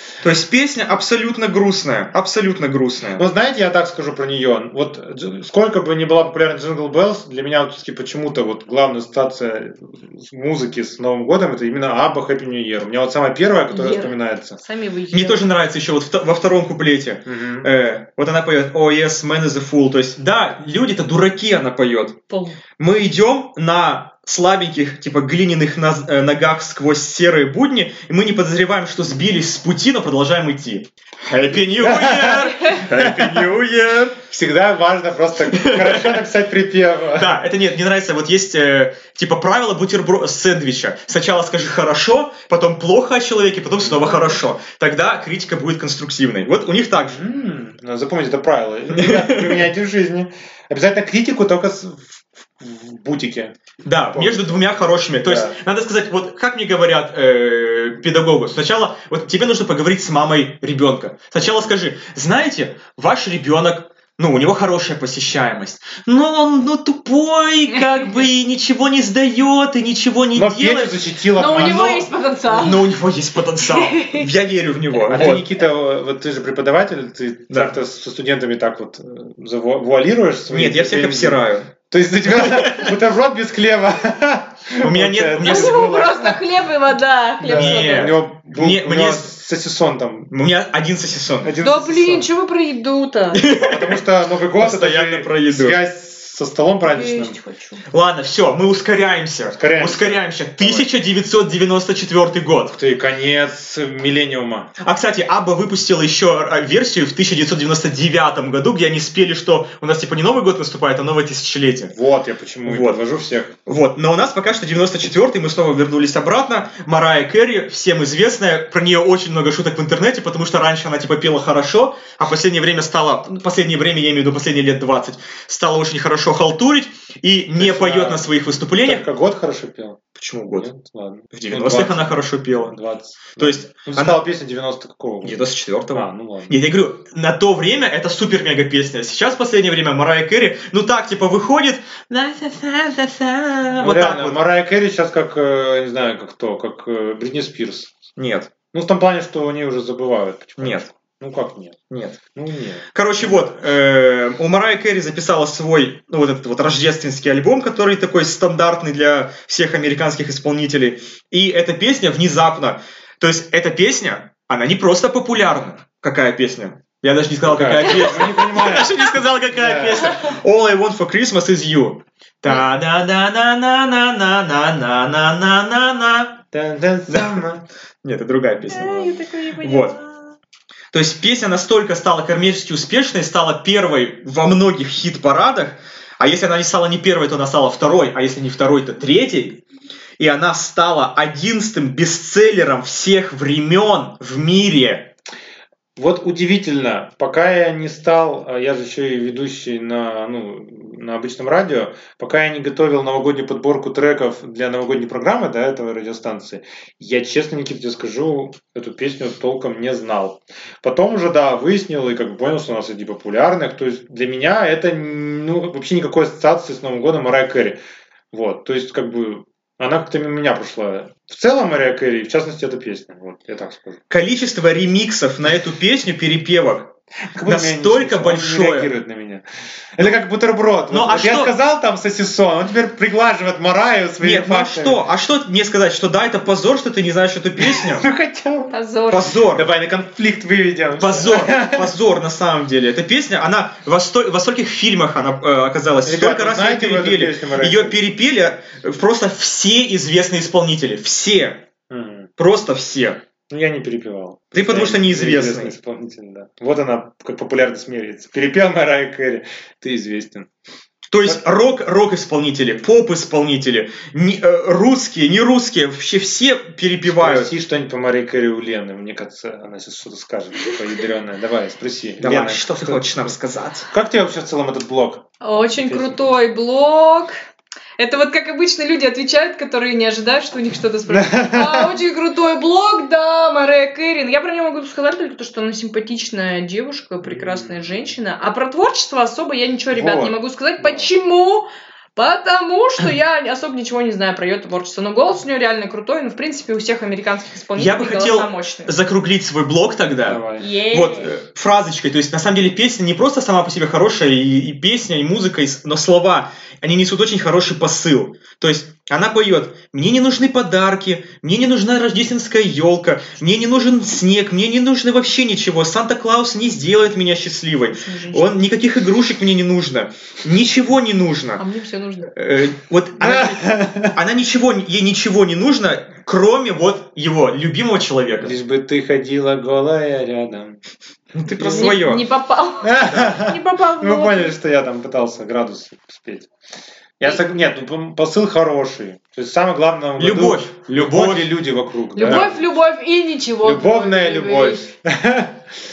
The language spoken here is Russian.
То есть песня абсолютно грустная, абсолютно грустная. Ну, знаете, я так скажу про нее. Вот дж- сколько бы ни была популярна Jingle Bells, для меня вот всё-таки почему-то вот главная ассоциация с- музыки с Новым годом это именно Абба Happy New Year. У меня вот самая первая, которая Year. вспоминается. Сами вы Мне тоже нравится еще вот вто- во втором куплете. Мгм. Э, вот она поет «Oh yes, man is a fool». То есть, да, люди-то дураки, она поет. Пом. Мы идем на слабеньких, типа, глиняных наз- э, ногах сквозь серые будни, и мы не подозреваем, что сбились с пути, но продолжаем идти. Happy New Year! Happy New Year! Всегда важно просто хорошо написать припев. Да, это нет, мне нравится. Вот есть, э, типа, правило бутербро сэндвича. Сначала скажи «хорошо», потом «плохо» о человеке, потом снова «хорошо». Тогда критика будет конструктивной. Вот у них так же. М, надо запомнить это правило. Ребята, Применяйте в жизни. Обязательно критику только с- в в бутике. Да, Помню. между двумя хорошими. То Да. есть, надо сказать, вот как мне говорят э, педагогу, сначала, вот тебе нужно поговорить с мамой ребенка. Сначала скажи, знаете, ваш ребенок, ну, у него хорошая посещаемость, но он, ну, тупой, как бы, и ничего не сдает, и ничего не Но Петю делает. защитила Но у мама. него оно- Ну, есть потенциал. Но у него есть потенциал. Я верю в него. А ты, Вот. Никита, вот ты же преподаватель, ты Да. как-то со студентами так вот э, заву- вуалируешь свои Нет, я всех претензии? обсираю. То есть у тебя бутерброд без хлеба. У меня нет- у У меня Если него просто хлеб и вода. хлеб с Не. водой. У него был- у Мне- него мне- сосисон там. У меня один сосисон. Один Да сосисон. блин, чего вы про еду-то? Потому что Новый год это Постоянно же про еду. связь со столом праздничным. Есть хочу. Ладно, все, мы ускоряемся. Ускоряемся. Ускоряемся. 1994 год. Ух ты, конец миллениума. А, кстати, Абба выпустила еще э, версию в 1999 году, где они спели, что у нас типа не Новый год наступает, а новое тысячелетие. Вот я почему и Вот. подвожу всех. Вот, но у нас пока что 94-й, мы снова вернулись обратно. Марая Керри, всем известная, про нее очень много шуток в интернете, потому что раньше она типа пела хорошо, а в последнее время стала, ну, последнее время, я имею в виду последние лет 20, стала очень хорошо халтурить и не есть поет она на своих выступлениях. Только год хорошо пел. Почему год? Нет? Ладно. Ну, В 90-х она хорошо пела. 20. То есть Ну, она- стала песня 90 какого? 94-го. А, ну ладно. Нет, я говорю, на то время это супер-мега песня. Сейчас в последнее время Марая Кэрри, ну так, типа, выходит. Ну, Вот так реально, вот. Марая Керри сейчас как, э, не знаю, как кто, как э, Бритни Спирс. Нет, Ну, в том плане, что они уже забывают. нет, Ну, как нет? нет. Ну, нет. Короче, вот, э, у Марая Кэрри записала свой, ну, вот этот вот рождественский альбом, который такой стандартный для всех американских исполнителей. И эта песня внезапно, то есть эта песня, она не просто популярна. Какая песня? Я даже не сказал, какая, песня. Ну, не понимаю. Я даже не сказал, какая Да. песня. All I want for Christmas is you. та да да на на на на на на на на на на Нет, это другая песня. я такой не Вот. То есть песня настолько стала коммерчески успешной, стала первой во многих хит-парадах, а если она не стала не первой, то она стала второй, а если не второй, то третьей. И она стала одиннадцатым бестселлером всех времен в мире. Вот удивительно, пока я не стал, а я же еще и ведущий на, ну, на обычном радио, пока я не готовил новогоднюю подборку треков для новогодней программы, да, этого радиостанции, я, честно, Никита, тебе скажу, эту песню толком не знал. Потом уже, да, выяснил и как бы понял, что у нас среди популярных, то есть для меня это, ну, вообще никакой ассоциации с Новым годом Марай Кэрри. Вот, то есть как бы она как-то мимо меня прошла. В целом Мария Кэрри, и в частности, эта песня, вот, я так скажу. Количество ремиксов на эту песню, перепевок, Как будто меня не слышит, он Настолько не большое. реагирует на меня. Это как бутерброд. Ну, Вот- а вот Я что- сказал там сосисон, он теперь приглаживает Мараю своими Нет, ну а фактами. что? А что мне сказать, что да, это позор, что ты не знаешь эту песню? Ну хотя бы. Позор. Позор. Давай на конфликт выведем. Позор, позор на самом деле. Эта песня, она во, сто- во стольких фильмах она э, оказалась. Ребята, Сколько раз ее знаете вы эту перепели? песню, Мария Ее Кэрри? перепели э, просто все известные исполнители. Все. Мгм. Просто все. Ну я не перепевал. Ты потому Я что не- неизвестный. неизвестный исполнитель, да. Вот она, как популярность меряется. Перепел Марая Кэрри, ты известен. То есть рок, рок исполнители, поп исполнители, э, русские, не русские, вообще все перепевают. Спроси что-нибудь по Марии Кэрри у Лены, мне кажется, она сейчас что-то скажет, типа ядреное. Давай, спроси. Давай, Лена, что ты хочешь нам сказать? Как тебе вообще в целом этот блог? Очень Песня. крутой блог. Это вот как обычно люди отвечают, которые не ожидают, что у них что-то спрашивают. А, очень крутой блог, да, Мария Кэрин. Я про нее могу сказать только то, что она симпатичная девушка, прекрасная женщина. А про творчество особо я ничего, ребят, Вот. не могу сказать. Да. Почему? Потому что я особо ничего не знаю про ее творчество. Но голос у нее реально крутой. Ну, в принципе, у всех американских исполнителей Я бы голоса хотел мощные. Закруглить свой блог тогда. Давай. Е-е-е. Вот, э, фразочкой, то есть, на самом деле, песня не просто сама по себе хорошая, и, и песня, и музыка, и с- но слова, они несут очень хороший посыл. То есть, она поет, мне не нужны подарки, мне не нужна рождественская елка, мне не нужен снег, мне не нужно вообще ничего, Санта-Клаус не сделает меня счастливой, Отличная женщина. он, никаких игрушек мне не нужно, ничего не нужно. А мне все нужно. Э, вот она, она ничего, не- ей ничего не нужно, кроме вот его, любимого человека. Лишь бы ты ходила голая рядом. Ну, Ты про Не- свое. Не, не попал. Не Ну, Вы попал Ну, в ноту. поняли, что я там пытался градус спеть. Я сог- Нет, ну, пом- посыл хороший. То есть самое главное... в году- Любовь. Любовь и люди вокруг. да. Любовь, любовь и ничего. Любовная кроме любовь.